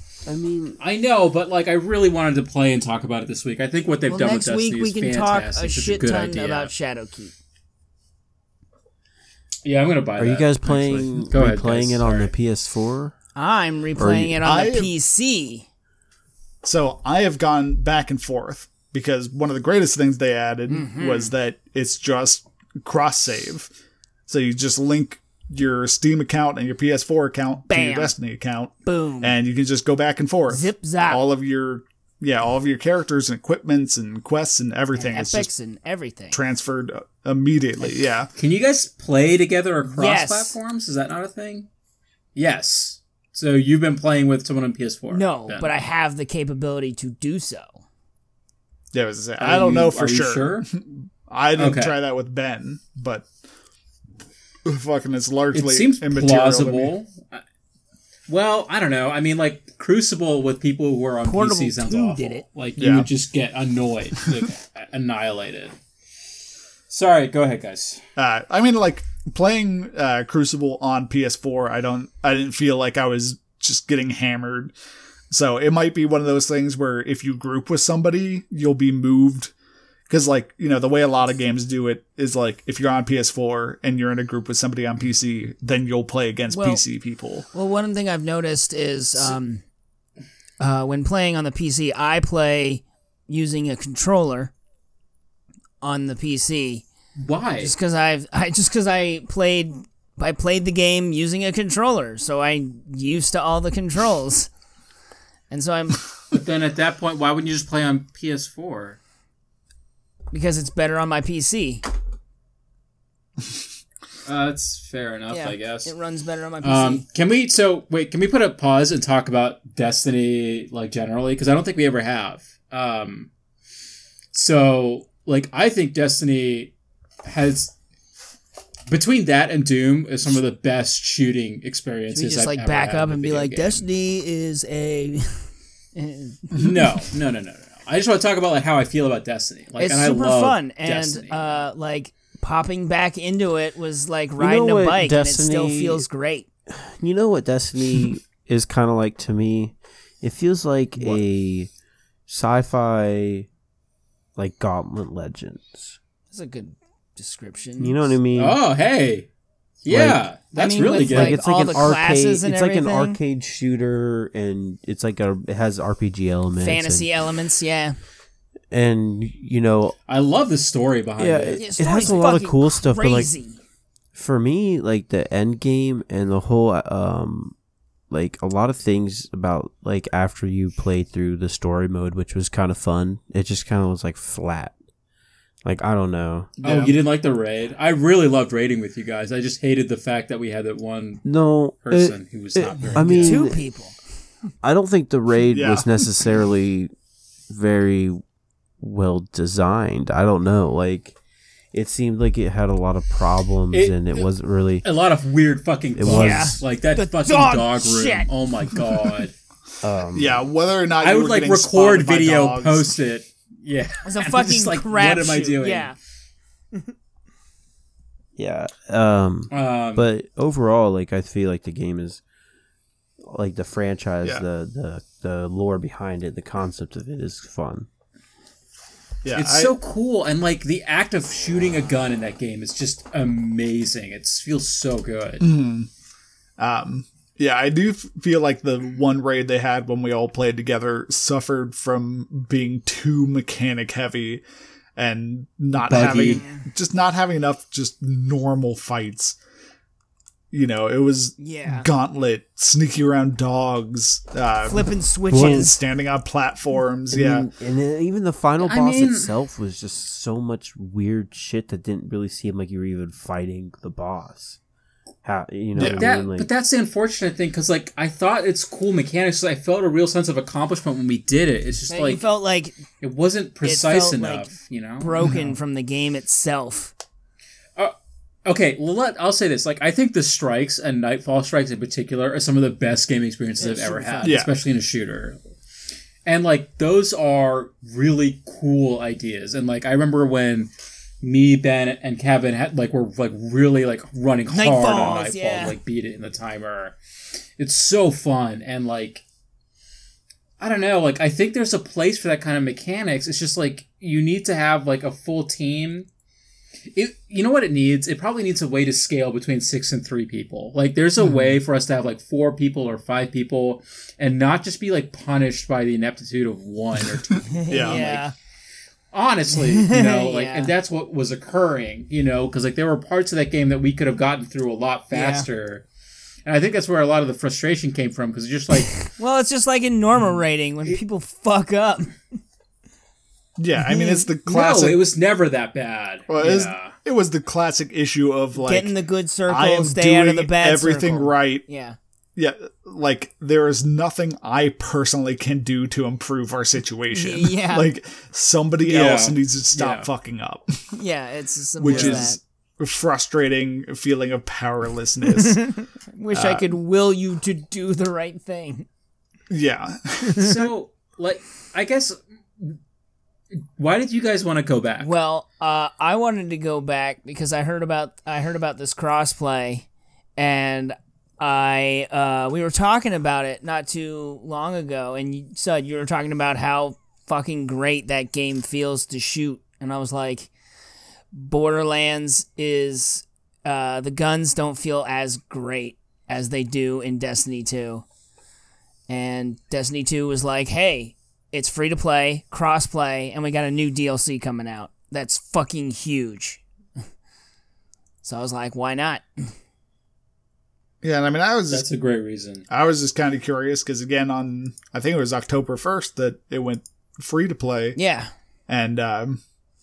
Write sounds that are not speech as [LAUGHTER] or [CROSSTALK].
I mean, I know, but like I really wanted to play and talk about it this week. I think what they've Well, done next with Destiny week we is can talk fantastic. a It's shit good ton idea. about Shadowkeep. yeah, I'm gonna buy. are you that, guys actually. playing Go ahead, playing guys. it on Sorry. the PS4? I'm replaying you- it on I- the PC. so I have gone back and forth because one of the greatest things they added Mm-hmm. was that it's just cross save. So you just link your Steam account and your PS4 account to your Bam. Destiny account, Boom. and you can just go back and forth. Zip zap. all of your yeah all of your characters and equipments and quests and everything is just Epics and everything. transferred immediately yeah Can you guys play together across Yes. platforms? Is that not a thing? Yes. So you've been playing with someone on PS4? no, Ben. but I have the capability to do so. yeah it was- i Are don't you- know for are you sure. i didn't Okay. try that with ben but [LAUGHS] fucking it's largely It seems immaterial to me. plausible. I- Well, I don't know. I mean, like Crucible with people who were on Portable PC sounds 2 awful. did it. Like Yeah. you would just get annoyed, [LAUGHS] like, annihilated. Sorry, go ahead, guys. uh, i mean like playing uh, crucible on ps4 i don't i didn't feel like i was just getting hammered so it might be one of those things where if you group with somebody you'll be moved because like you know the way a lot of games do it is like if you're on ps4 and you're in a group with somebody on pc then you'll play against Well- pc people Well, one thing I've noticed is um, uh, when playing on the PC, I play using a controller on the PC Why? just because I've [LAUGHS] I just because I played I played the game using a controller, so I'm used to all the controls, and so I'm But then at that point, why wouldn't you just play on PS4? because it's better on my PC. Uh, that's fair enough, I guess. it runs better on my PC. Um, can we? So wait, can we put a pause and talk about Destiny like generally? Because I don't think we ever have. Um, so like, I think Destiny has between that and Doom is some of the best shooting experiences. Should we just I've like ever back had up with and be video like, games. Destiny is a. [LAUGHS] it's [LAUGHS] No, no, no, no, no. I just want to talk about like how I feel about Destiny. Like, and I super love fun Destiny. and uh, like popping back into it was like riding know a what bike and it still Destiny- feels great. You know [LAUGHS] what Destiny is kind of like to me? It feels like a sci-fi like Gauntlet Legends. That's a good description. You know what I mean? oh, hey, yeah, that's mean, really with, good. like, Like, it's like all an the arcade classes it's and like an everything. arcade shooter and it's like a it has RPG elements and- Fantasy elements, yeah. and, you know I love the story behind yeah it. Yeah, it, it story's has a lot of fucking cool stuff but like Crazy. for me like the end game and the whole um like a lot of things about like after you play through the story mode which was kind of fun it just kind of was like flat like i don't know Oh, Yeah. you didn't like the raid? I really loved raiding with you guys. I just hated the fact that we had that one no it- person who was it- not very. i mean Two people. I don't think the raid Yeah. was necessarily very well designed. I don't know. Like it seemed like it had a lot of problems It- and it, wasn't really a lot of weird fucking It bugs. was- like that The fucking dog dog, room. shit. Oh [LAUGHS] my god! um yeah whether or not I you would were like getting spotted record by video, dogs. post it. Yeah, [LAUGHS] It's a I'm fucking just like, crap What am I shoot, doing? Yeah. yeah. Um Um, but but Mm-hmm. overall like I feel like the game is like the franchise, Yeah. the, the the lore behind it, the concept of it is fun. yeah it's I- so cool, and like the act of shooting a gun in that game is just amazing. It feels so good. Mm-hmm. Um, yeah, I do f- feel like the one raid they had when we all played together suffered from being too mechanic heavy and not Buggy. having just not having enough just normal fights. You know, it was Yeah. gauntlet, sneaky around dogs, uh, fucking Flipping switches. standing on platforms. And yeah, then- and then even the final I boss mean- itself was just so much weird shit that didn't really seem like you were even fighting the boss. how you know. Yeah. what I That, mean? Like, but that's the unfortunate thing because like I thought it's cool mechanics. So I felt a real sense of accomplishment when we did it. It's just It like felt like it wasn't precise felt enough, like you know. broken from the game itself. Okay, well, let I'll say this. Like, I think the strikes and Nightfall strikes in particular are some of the best game experiences I've ever had, Yeah. especially in a shooter. And like, those are really cool ideas. And like, I remember when me, Ben, and Kevin had like were like really like running hard on Nightfalls, Nightfall, to, yeah. like beat it in the timer. It's so fun and like. I don't know. Like, I think there's a place for that kind of mechanics. It's just like you need to have like a full team it, you know what it needs? It probably needs a way to scale between six and three people. Like, there's a way for us to have like four people or five people, and not just be like punished by the ineptitude of one or [LAUGHS] two. Mm-hmm. Yeah, I'm yeah. Honestly, you [LAUGHS] know, like, Yeah. and that's what was occurring. You know, because like there were parts of that game that we could have gotten through a lot Yeah. faster, and I think that's where a lot of the frustration came from. Because just like, well, it's just like in normal Mm. rating when people fuck [LAUGHS] up. Yeah, I mean it's the [LAUGHS] Mm-hmm. no, classic. it was never that bad. well, it, was, [LAUGHS] yeah. it was the classic issue of like Get in the good circle, I am stay doing out of the bad everything circle. right. Yeah. Yeah, like there is nothing I personally can do to improve our situation. Yeah. like somebody Yeah. else needs to stop Yeah. fucking up, Yeah, it's as simple which as is a frustrating feeling of powerlessness. that. Wish I could will you to do the right thing. yeah, so like, I guess. Why did you guys want to go back? Well, uh, I wanted to go back because I heard about I heard about this crossplay, and I uh, we were talking about it not too long ago, and you said you were talking about how fucking great that game feels to shoot, and I was like, Borderlands is uh, the guns don't feel as great as they do in Destiny Two, and Destiny Two was like, hey, it's free to play, cross play, and we got a new DLC coming out. That's fucking huge. [LAUGHS] so I was like, why not? yeah. And I mean, I was just, That's a great reason. I was just kind of curious because again, on I think it was October first that it went free to play. Yeah. and um,